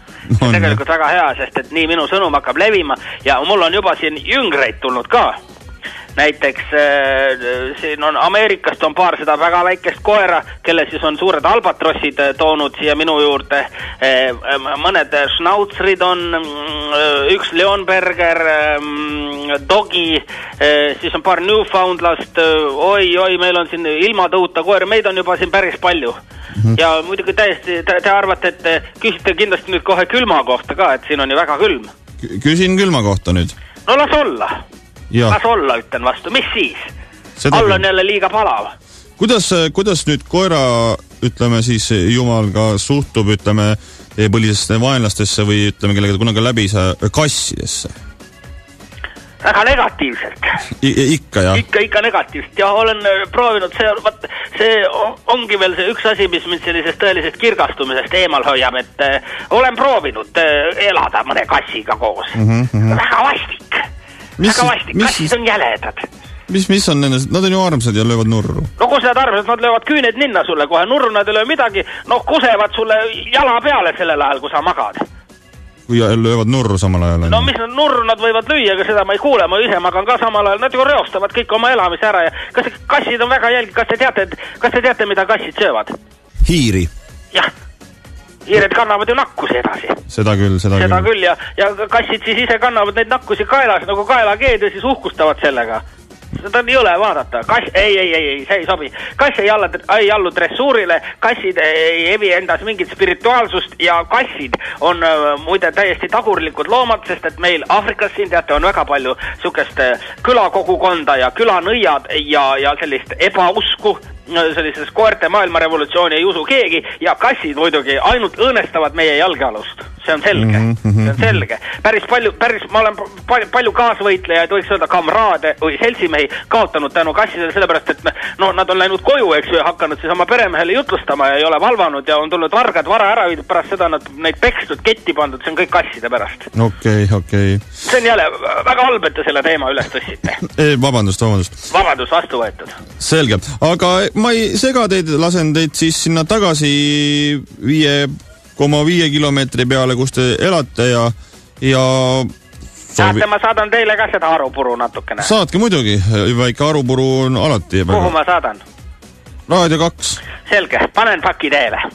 see on tegelikult väga hea, sest et nii minu sõnum hakkab levima ja mul on juba siin jüngreid tulnud ka. Näiteks äh, siin on Ameerikast on paar seda väga väikest koera, kelle siis on suured albatrossid äh, toonud siia minu juurde äh,. mõned šnautsrid on, üks Leonberger äh,, dogi siis on paar Newfoundlast äh, oi-oi, meil on siin ilmatõuta koeri, meid on juba siin päris palju mm. -hmm. ja muidugi täiesti, te, te arvate, et te küsite kindlasti nüüd kohe külma kohta ka, et siin on ju väga külm. küsin külma kohta nüüd. no las olla, las, olla, ütlen vastu, mis siis? All on jälle liiga palav. kuidas, kuidas nüüd koera, ütleme siis jumal ka suhtub, ütleme teie põlisesse vaenlastesse või ütleme, kellega te kunagi läbi ei saa, kassidesse? väga negatiivselt, ikka jah? ikka, ikka negatiivselt ja olen proovinud, see, vot see ongi veel see üks asi, mis mind sellisest tõelisest kirgastumisest eemal hoiab, et äh, olen proovinud äh, elada mõne kassiga koos mm. -hmm. väga vastik, Mis kassid on jäledad mis, mis on nendest, nad on ju armsad ja löövad nurru. no kus nad arvavad, nad löövad küüned ninna sulle kohe, nurru nad ei löö midagi, noh kusevad sulle jala peale sellel ajal, kui sa magad. kui löövad nurru samal ajal. no mis nad nurru nad võivad lüüa, aga seda ma ei kuule, ma ise magan ka samal ajal, nad ju reostavad kõik oma elamise ära ja kas kassid on väga jälg-, kas te teate, kas te teate, mida kassid söövad? hiiri, jah, hiired kannavad ju nakkusi edasi, seda küll, seda, seda küll. küll ja, ja kassid siis ise kannavad neid nakkusi kaelas nagu kaelakeed ja siis uhkustavad sellega seda on jõle vaadata, kass, ei, ei, ei, ei, see ei sobi. kass ei alla, ei allu dressuurile, kassid ei evi endas mingit spirituaalsust ja kassid on äh, muide täiesti tagurlikud loomad, sest et meil Aafrikas siin teate, on väga palju sihukest äh, külakogukonda ja külanõiad ja, ja sellist ebausku äh, sellises koerte maailmarevolutsiooni ei usu keegi ja kassid muidugi ainult õõnestavad meie jalgealust, see on selge mm, -hmm. see on selge. päris palju, päris, ma olen palju, palju kaasvõitlejaid, võiks öelda kamraade või seltsimehi kaotanud tänu kassidele, sellepärast et noh, nad on läinud koju, eks ju, ja hakanud siis oma peremehele jutlustama ja ei ole valvanud ja on tulnud vargad vara ära viidud, pärast seda nad neid pekstud, ketti pandud, see on kõik kasside pärast. okei, okei. see on jälle väga halb, et te selle teema üles tõstsite. vabandust, vabandust. vabandus vastu võetud. selge, aga ma ei sega teid, lasen teid siis sinna tagasi viie koma viie kilomeetri peale, kus te elate ja, ja teate, ma saadan teile ka seda arupuru natukene. saatke muidugi, väike arupuru on alati kuhu ma saadan? Raadio kaks, selge, panen paki teele.